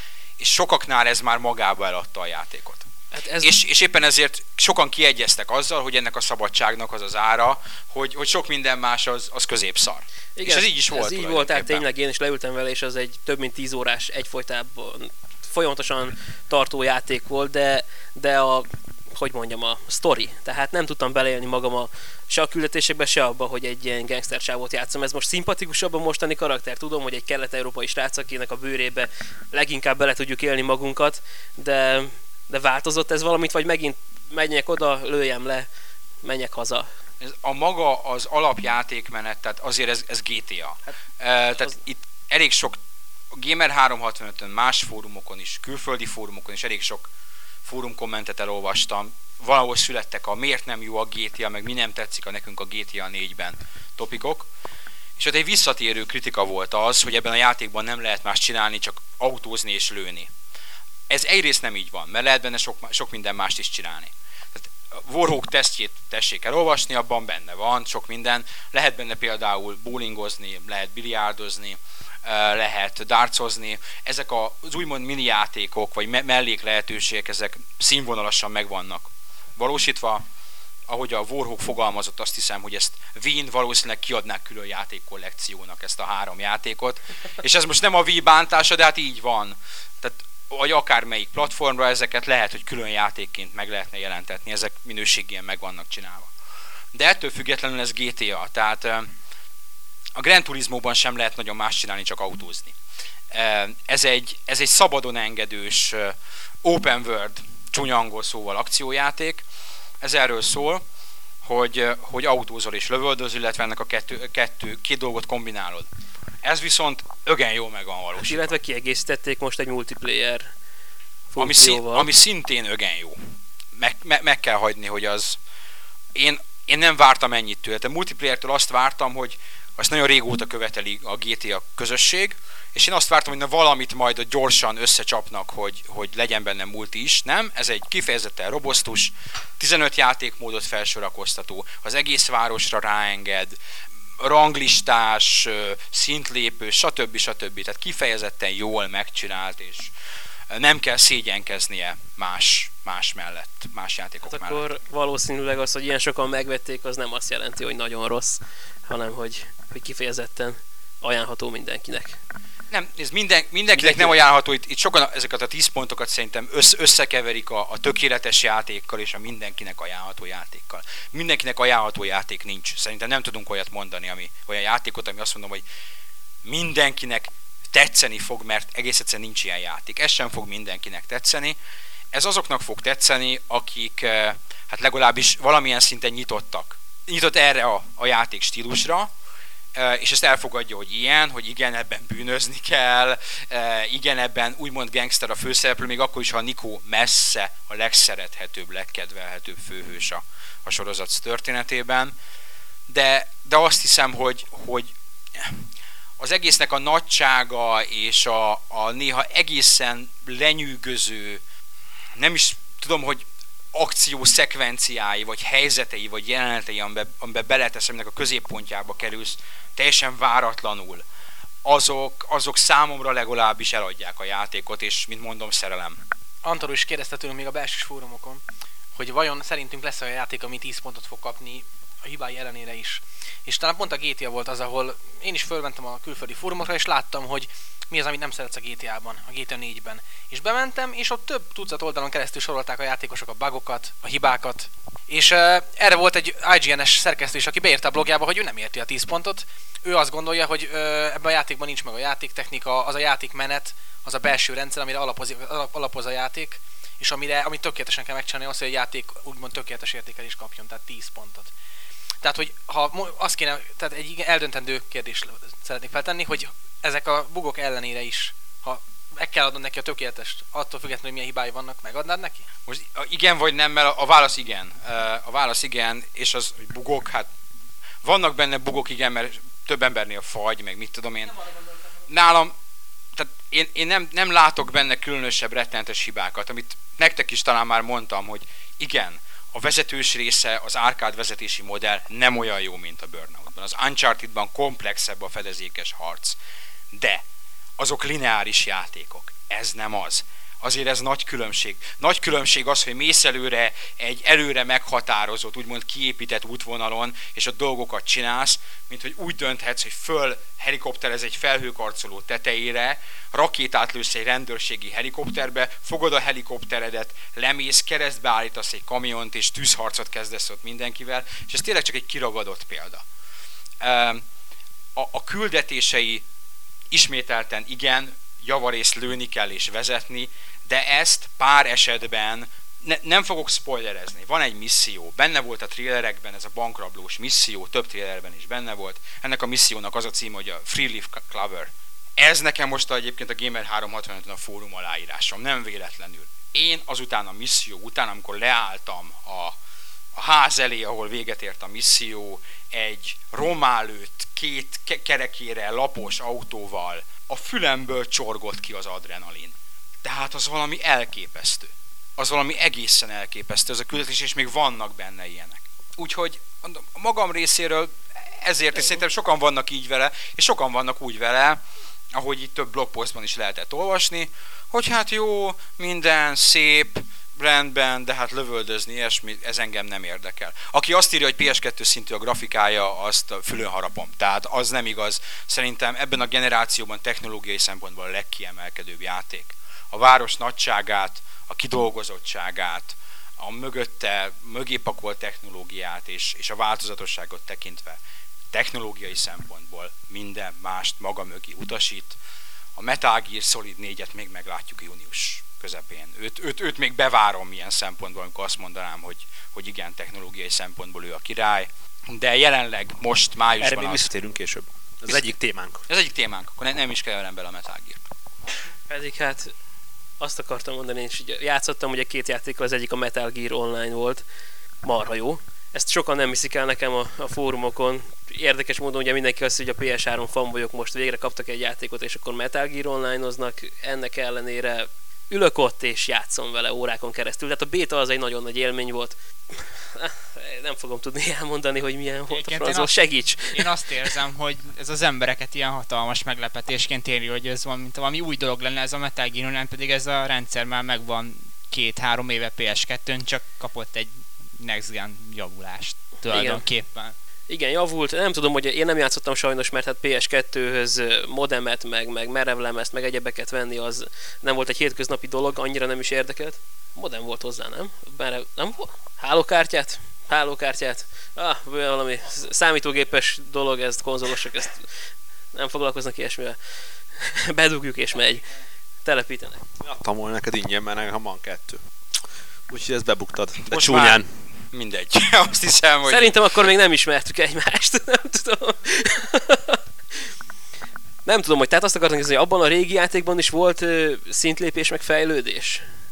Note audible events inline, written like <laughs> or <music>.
és sokaknál ez már magába eladta a játékot. Hát ez És, és éppen ezért sokan kiegyeztek azzal, hogy ennek a szabadságnak az az ára, hogy, hogy sok minden más az, az középszar. és ez így is volt. Ez így volt, tehát tényleg én is leültem vele, és az egy több mint 10 órás egyfolytában folyamatosan tartó játék volt, de, de a hogy mondjam, a story. Tehát nem tudtam beleélni magam a, se a küldetésekbe, se abba, hogy egy ilyen gangster csávót játszom. Ez most szimpatikusabb a mostani karakter. Tudom, hogy egy kelet-európai srác, akinek a bőrébe leginkább bele tudjuk élni magunkat, de, de változott ez valamit, vagy megint menjek oda, lőjem le, menjek haza. Ez a maga az alapjátékmenet, tehát azért ez, ez GTA. Hát, tehát az- itt elég sok Gamer 365-ön, más fórumokon is, külföldi fórumokon is elég sok fórum kommentet elolvastam. Valahol születtek a miért nem jó a GTA, meg mi nem tetszik a nekünk a GTA 4-ben topikok. És ott egy visszatérő kritika volt az, hogy ebben a játékban nem lehet más csinálni, csak autózni és lőni. Ez egyrészt nem így van, mert lehet benne sok, sok minden mást is csinálni. Tehát Warhawk tesztjét tessék elolvasni, abban benne van sok minden. Lehet benne például bowlingozni, lehet biliárdozni, lehet dartsozni. Ezek az úgymond mini játékok, vagy me- mellék lehetőségek, ezek színvonalasan megvannak valósítva. Ahogy a Warhawk fogalmazott, azt hiszem, hogy ezt Wien valószínűleg kiadnák külön játékkollekciónak ezt a három játékot. És ez most nem a Wii bántása, de hát így van. Tehát vagy akármelyik platformra ezeket lehet, hogy külön játékként meg lehetne jelentetni, ezek minőségien meg vannak csinálva. De ettől függetlenül ez GTA, tehát a Gran Turismo-ban sem lehet nagyon más csinálni, csak autózni. Ez egy, ez egy szabadon engedős open world, csúnya angol szóval akciójáték. Ez erről szól, hogy, hogy autózol és lövöldöz, illetve ennek a kettő, kettő, két dolgot kombinálod. Ez viszont ögen jól meg van valósítva. Illetve kiegészítették most egy multiplayer ami, szín, ami szintén ögen jó. Meg, me, meg kell hagyni, hogy az... Én, én nem vártam ennyit tőle. A multiplayer-től azt vártam, hogy azt nagyon régóta követeli a GTA közösség, és én azt vártam, hogy na valamit majd gyorsan összecsapnak, hogy, hogy legyen benne multi is. Nem, ez egy kifejezetten robosztus, 15 játékmódot felsorakoztató, az egész városra ráenged, ranglistás, szintlépő, stb. stb. Tehát kifejezetten jól megcsinált, és nem kell szégyenkeznie más, más mellett, más játékok Hát mellett. akkor valószínűleg az, hogy ilyen sokan megvették, az nem azt jelenti, hogy nagyon rossz, hanem hogy, hogy kifejezetten ajánlható mindenkinek. Nem, ez minden, mindenkinek nem ajánlható, itt, itt sokan ezeket a 10 pontokat szerintem össz, összekeverik a, a tökéletes játékkal és a mindenkinek ajánlható játékkal. Mindenkinek ajánlható játék nincs. Szerintem nem tudunk olyat mondani, ami olyan játékot, ami azt mondom, hogy mindenkinek tetszeni fog, mert egész egyszerűen nincs ilyen játék. Ez sem fog mindenkinek tetszeni. Ez azoknak fog tetszeni, akik eh, hát legalábbis valamilyen szinten nyitottak. Nyitott erre a, a játék stílusra, és ezt elfogadja, hogy ilyen, hogy igen, ebben bűnözni kell, igen, ebben úgymond gangster a főszereplő, még akkor is, ha Nikó messze a legszerethetőbb, legkedvelhetőbb főhős a, a sorozat történetében. De, de azt hiszem, hogy, hogy az egésznek a nagysága és a, a néha egészen lenyűgöző, nem is tudom, hogy akció szekvenciái, vagy helyzetei, vagy jelenetei, amiben, amiben beletesz, aminek a középpontjába kerülsz, teljesen váratlanul, azok, azok számomra legalábbis eladják a játékot, és mint mondom, szerelem. Antal is kérdezte tőlünk még a belső fórumokon, hogy vajon szerintünk lesz olyan játék, ami 10 pontot fog kapni a hibái ellenére is. És talán pont a GTA volt az, ahol én is fölmentem a külföldi fórumokra, és láttam, hogy mi az, amit nem szeretsz a GTA-ban, a GTA 4-ben. És bementem, és ott több tucat oldalon keresztül sorolták a játékosok a bugokat, a hibákat. És uh, erre volt egy IGN-es szerkesztő is, aki beírta a blogjába, hogy ő nem érti a 10 pontot. Ő azt gondolja, hogy uh, ebben a játékban nincs meg a játéktechnika, az a játékmenet, az a belső rendszer, amire alapoz, alap, alapoz a játék, és amire, amit tökéletesen kell megcsinálni, az, hogy a játék úgymond tökéletes értékelést kapjon, tehát 10 pontot. Tehát, hogy ha azt kéne, tehát egy eldöntendő kérdést szeretnék feltenni, hogy ezek a bugok ellenére is, ha meg kell adnod neki a tökéletes, attól függetlenül, hogy milyen hibái vannak, megadnád neki? Most igen vagy nem, mert a- válasz igen. A válasz igen, és az, hogy bugok, hát vannak benne bugok, igen, mert több embernél fagy, meg mit tudom én. Nálam, tehát én, én nem, nem látok benne különösebb rettenetes hibákat, amit nektek is talán már mondtam, hogy igen, a vezetős része, az árkád vezetési modell nem olyan jó, mint a Burnoutban. Az Uncharted-ban komplexebb a fedezékes harc. De azok lineáris játékok. Ez nem az. Azért ez nagy különbség. Nagy különbség az, hogy mész előre egy előre meghatározott, úgymond kiépített útvonalon, és a dolgokat csinálsz, mint hogy úgy dönthetsz, hogy föl helikopterez egy felhőkarcoló tetejére, rakétát lősz egy rendőrségi helikopterbe, fogod a helikopteredet, lemész, keresztbe állítasz egy kamiont, és tűzharcot kezdesz ott mindenkivel, és ez tényleg csak egy kiragadott példa. A, a küldetései ismételten igen, javarészt lőni kell és vezetni, de ezt pár esetben ne, nem fogok spoilerezni. Van egy misszió, benne volt a thrillerekben ez a bankrablós misszió, több thrillerben is benne volt. Ennek a missziónak az a cím, hogy a Free Leaf Clover. Ez nekem most egyébként a Gamer 365 a fórum aláírásom, nem véletlenül. Én azután a misszió után, amikor leálltam a, a ház elé, ahol véget ért a misszió, egy romálőtt két ke- kerekére lapos autóval, a fülemből csorgott ki az adrenalin. Tehát az valami elképesztő. Az valami egészen elképesztő ez a küldetés, és még vannak benne ilyenek. Úgyhogy mondom, a magam részéről ezért, és szerintem sokan vannak így vele, és sokan vannak úgy vele, ahogy itt több blogpostban is lehetett olvasni, hogy hát jó, minden szép, rendben, de hát lövöldözni, ilyesmi, ez engem nem érdekel. Aki azt írja, hogy PS2 szintű a grafikája, azt fülön harapom. Tehát az nem igaz. Szerintem ebben a generációban technológiai szempontból a legkiemelkedőbb játék. A város nagyságát, a kidolgozottságát, a mögötte, mögé pakolt technológiát és, és a változatosságot tekintve technológiai szempontból minden mást maga mögé utasít. A Metal Gear Solid 4-et még meglátjuk június közepén. Őt, őt, őt még bevárom ilyen szempontból, amikor azt mondanám, hogy, hogy igen, technológiai szempontból ő a király. De jelenleg most Erre májusban még az, visszatérünk később. Ez Vissza- egyik témánk. ez egyik témánk, akkor ne, nem is kell bele a Metal Gear. Pedig hát azt akartam mondani, és így játszottam ugye két játékkal, az egyik a Metal Gear Online volt, marha jó. Ezt sokan nem hiszik el nekem a, a fórumokon. Érdekes módon ugye mindenki azt, hogy a PS3 fan vagyok, most végre kaptak egy játékot, és akkor Metal Gear Online-oznak. Ennek ellenére ülök ott és játszom vele órákon keresztül. Tehát a beta az egy nagyon nagy élmény volt. Nem fogom tudni elmondani, hogy milyen volt a francba. én azt- Segíts! Én azt érzem, hogy ez az embereket ilyen hatalmas meglepetésként éri, hogy ez van, mint valami új dolog lenne ez a Metal Gear Online, pedig ez a rendszer már megvan két-három éve PS2-n, csak kapott egy Next Gen javulást tulajdonképpen. Igen, javult. Nem tudom, hogy én nem játszottam sajnos, mert hát PS2-höz modemet, meg, meg merevlemezt, meg egyebeket venni, az nem volt egy hétköznapi dolog, annyira nem is érdekelt. Modem volt hozzá, nem? Merev, nem volt? Hálókártyát? Hálókártyát? Ah, valami számítógépes dolog, ez konzolosok, ezt nem foglalkoznak ilyesmivel. <laughs> Bedugjuk és megy. Telepítenek. Adtam volna neked ingyen, mert nekem van kettő. Úgyhogy ezt bebuktad. De Most csúnyán. Mindegy. <laughs> Azt hiszem, hogy... Szerintem akkor még nem ismertük egymást, <laughs> nem tudom. Nem tudom, hogy tehát azt akartam kérdezni, hogy abban a régi játékban is volt ö, szintlépés meg fejlődés?